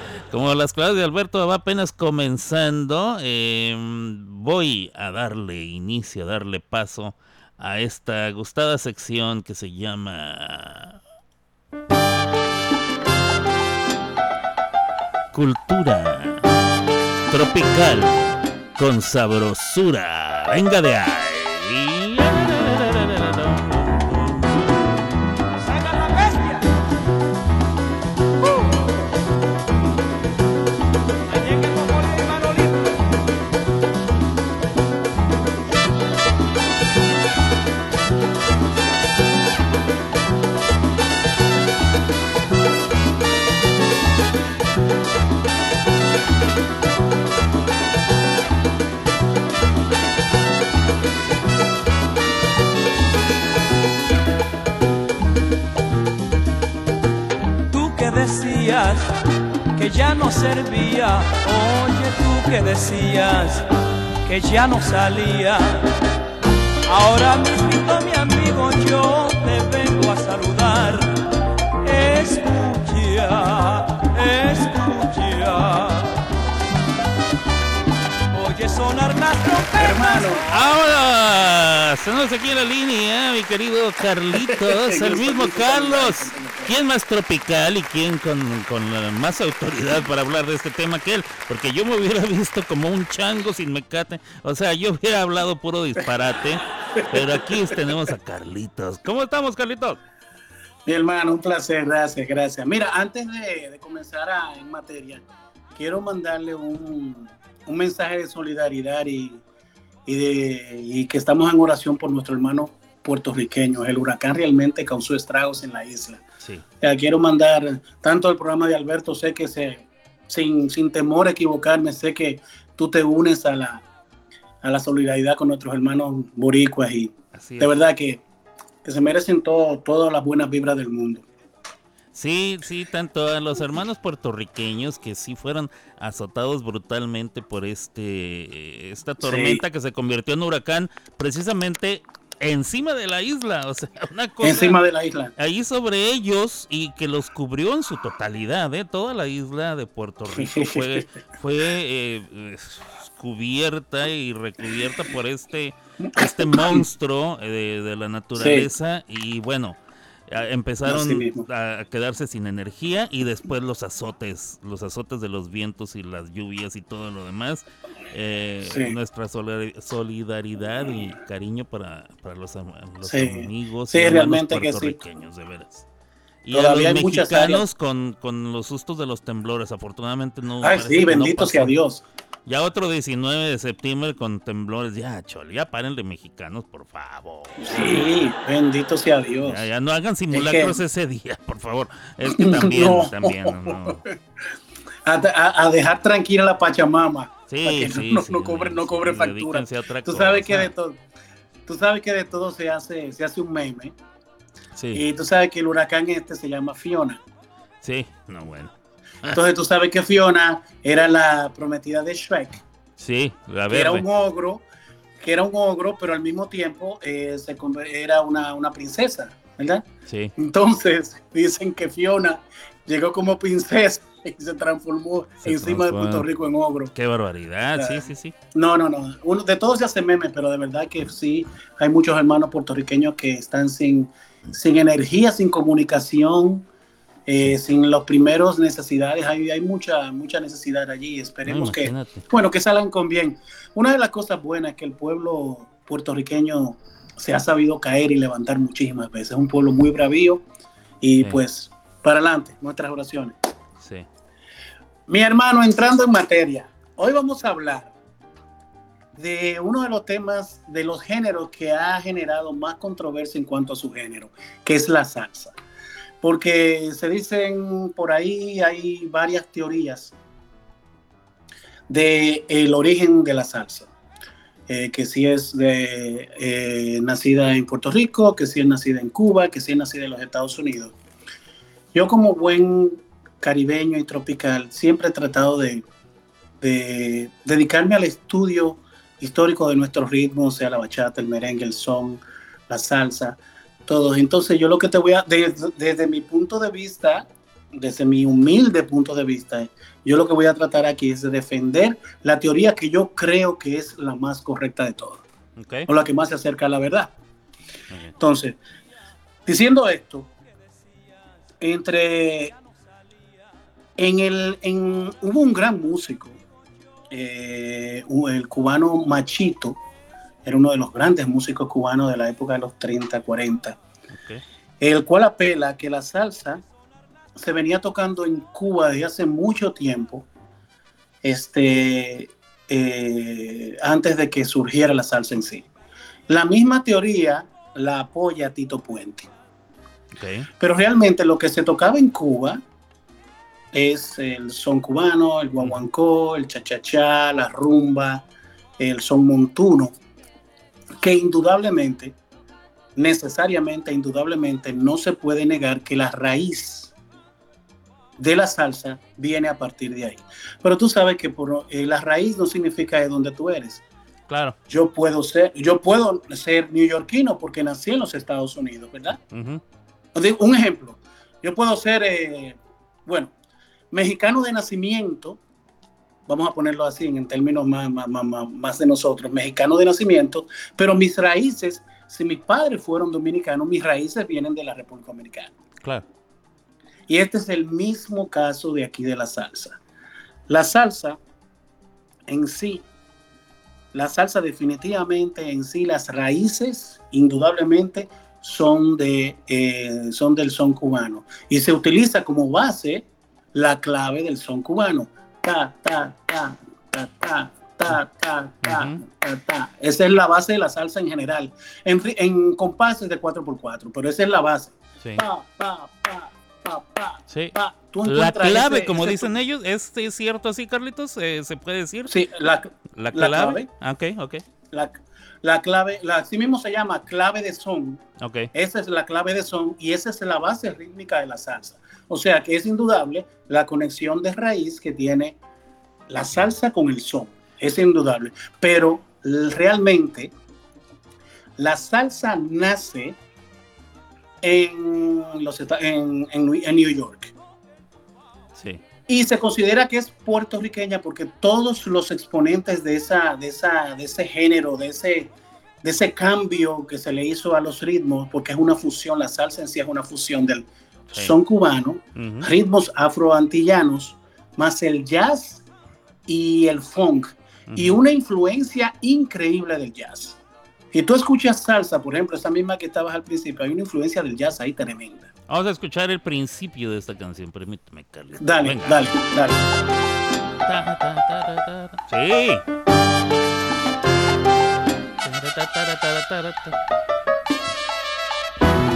Como las clavadas de Alberto va apenas comenzando, em, voy a darle inicio, a darle paso a esta gustada sección que se llama Cultura Tropical con sabrosura. Venga de ahí. Ya no servía, oye tú que decías que ya no salía. Ahora mismo mi amigo yo te vengo a saludar. Escucha, escucha. Oye sonar las trompetas. Hermano, ahora, estamos aquí en la línea, mi querido Carlitos, el mismo Carlos. ¿Quién más tropical y quién con, más autoridad para hablar de este tema que él? Porque yo me hubiera visto como un chango sin mecate. O sea, yo hubiera hablado puro disparate. Pero aquí tenemos a Carlitos. ¿Cómo estamos, Carlitos? Mi hermano, un placer, gracias, gracias. Mira, antes de, comenzar en materia, quiero mandarle un, mensaje de solidaridad y, de, y que estamos en oración por nuestro hermano puertorriqueño. El huracán realmente causó estragos en la isla. Sí. quiero mandar tanto al programa de Alberto, sé que se, sin, sin temor a equivocarme, sé que tú te unes a la, a la solidaridad con nuestros hermanos boricuas y de verdad que, que se merecen todo, todas las buenas vibras del mundo. Sí, sí, tanto a los hermanos puertorriqueños que sí fueron azotados brutalmente por este esta tormenta que se convirtió en huracán, precisamente encima de la isla, o sea, una cosa encima de la isla. Ahí sobre ellos y que los cubrió en su totalidad, ¿eh? toda la isla de Puerto Rico fue fue eh, cubierta y recubierta por este este monstruo eh, de, la naturaleza y bueno, empezaron a quedarse sin energía y después los azotes, los azotes de los vientos y las lluvias y todo lo demás. Eh, nuestra solidaridad y cariño para, para los, amigos y realmente puertorriqueños, de veras. Y a los mexicanos con, con los sustos de los temblores, afortunadamente no. Ay, sí, bendito sea Dios. Ya otro 19 de septiembre con temblores. Ya, chole, ya paren de mexicanos, por favor. Sí, bendito sea Dios. Ya, no hagan simulacros ese día, por favor. Es que también, también. No. A, dejar tranquila la Pachamama. Sí, sí, no, no, cobre, no cobre factura. Tú sabes que de todo, tú sabes que de todo se hace, se hace un meme. Sí. Y tú sabes que el huracán este se llama Fiona. Sí, no bueno. Entonces tú sabes que Fiona era la prometida de Shrek. Sí, la verdad. Era un ogro, que era un ogro, pero al mismo tiempo eh, se, era una, una, princesa, ¿verdad? Sí. Entonces dicen que Fiona llegó como princesa y se transformó encima de Puerto Rico en ogro. Qué barbaridad, sí, sí, sí. No, no, no. Uno, de todos se hace meme, pero de verdad que sí, hay muchos hermanos puertorriqueños que están sin, sin energía, sin comunicación eh, sin los primeros necesidades, hay, hay mucha, mucha necesidad allí. Esperemos que, bueno, que salgan con bien. Una de las cosas buenas es que el pueblo puertorriqueño se ha sabido caer y levantar muchísimas veces. Es un pueblo muy bravío y pues para adelante, nuestras oraciones. Sí. Mi hermano, entrando en materia, hoy vamos a hablar de uno de los temas de los géneros que ha generado más controversia en cuanto a su género, que es la salsa porque se dicen por ahí, hay varias teorías del el origen de la salsa. Eh, que si es de, eh, nacida en Puerto Rico, que si es nacida en Cuba, que si es nacida en los Estados Unidos. Yo como buen caribeño y tropical siempre he tratado de, dedicarme al estudio histórico de nuestros ritmos, sea la bachata, el merengue, el son, la salsa, todos. Entonces yo lo que te voy a, desde, desde mi punto de vista, desde mi humilde punto de vista, yo lo que voy a tratar aquí es de defender la teoría que yo creo que es la más correcta de todas, o la que más se acerca a la verdad. Entonces, diciendo esto, entre en el en, hubo un gran músico, eh, el cubano Machito, era uno de los grandes músicos cubanos de la época de los 30, 40, el cual apela que la salsa se venía tocando en Cuba desde hace mucho tiempo, este, eh, antes de que surgiera la salsa en sí. La misma teoría la apoya Tito Puente. Pero realmente lo que se tocaba en Cuba es el son cubano, el guaguancó, el cha-cha-cha, la rumba, el son montuno, que indudablemente, necesariamente, indudablemente, no se puede negar que la raíz de la salsa viene a partir de ahí. Pero tú sabes que por, eh, la raíz no significa de donde tú eres. Claro. Yo puedo ser, yo puedo ser neoyorquino porque nací en los Estados Unidos, ¿verdad? Un ejemplo, yo puedo ser, eh, bueno, mexicano de nacimiento, vamos a ponerlo así en términos más, más, más, más de nosotros, mexicano de nacimiento, pero mis raíces, si mis padres fueron dominicanos, mis raíces vienen de la República Dominicana. Claro. Y este es el mismo caso de aquí de la salsa. La salsa en sí, la salsa definitivamente en sí, las raíces indudablemente son, de, eh, son del son cubano. Y se utiliza como base la clave del son cubano ta, ta, ta, ta, ta. Ta, ta, ta, ta, Esa es la base de la salsa en general. En, en compases de 4x4, pero esa es la base. Pa, pa, pa, pa, pa, sí. pa. la clave, ese, como ese dicen ellos, ¿es, ¿es, cierto así, Carlitos? ¿Se puede decir? Sí, la, la, la clave. clave. Ok, ok. La, clave, la, así mismo se llama clave de son. Okay. Esa es la clave de son y esa es la base rítmica de la salsa. O sea que es indudable la conexión de raíz que tiene la salsa con el son. Es indudable. Pero realmente la salsa nace en, los, en, en, New York. Y se considera que es puertorriqueña porque todos los exponentes de, esa, de, esa, de ese género, de ese, de ese cambio que se le hizo a los ritmos, porque es una fusión, la salsa en sí es una fusión del son cubano, ritmos afroantillanos, más el jazz y el funk, y una influencia increíble del jazz. Y tú escuchas salsa, por ejemplo, esa misma que estabas al principio, hay una influencia del jazz ahí tremenda. Vamos a escuchar el principio de esta canción, permíteme, Carlos. Dale, dale, dale. Sí.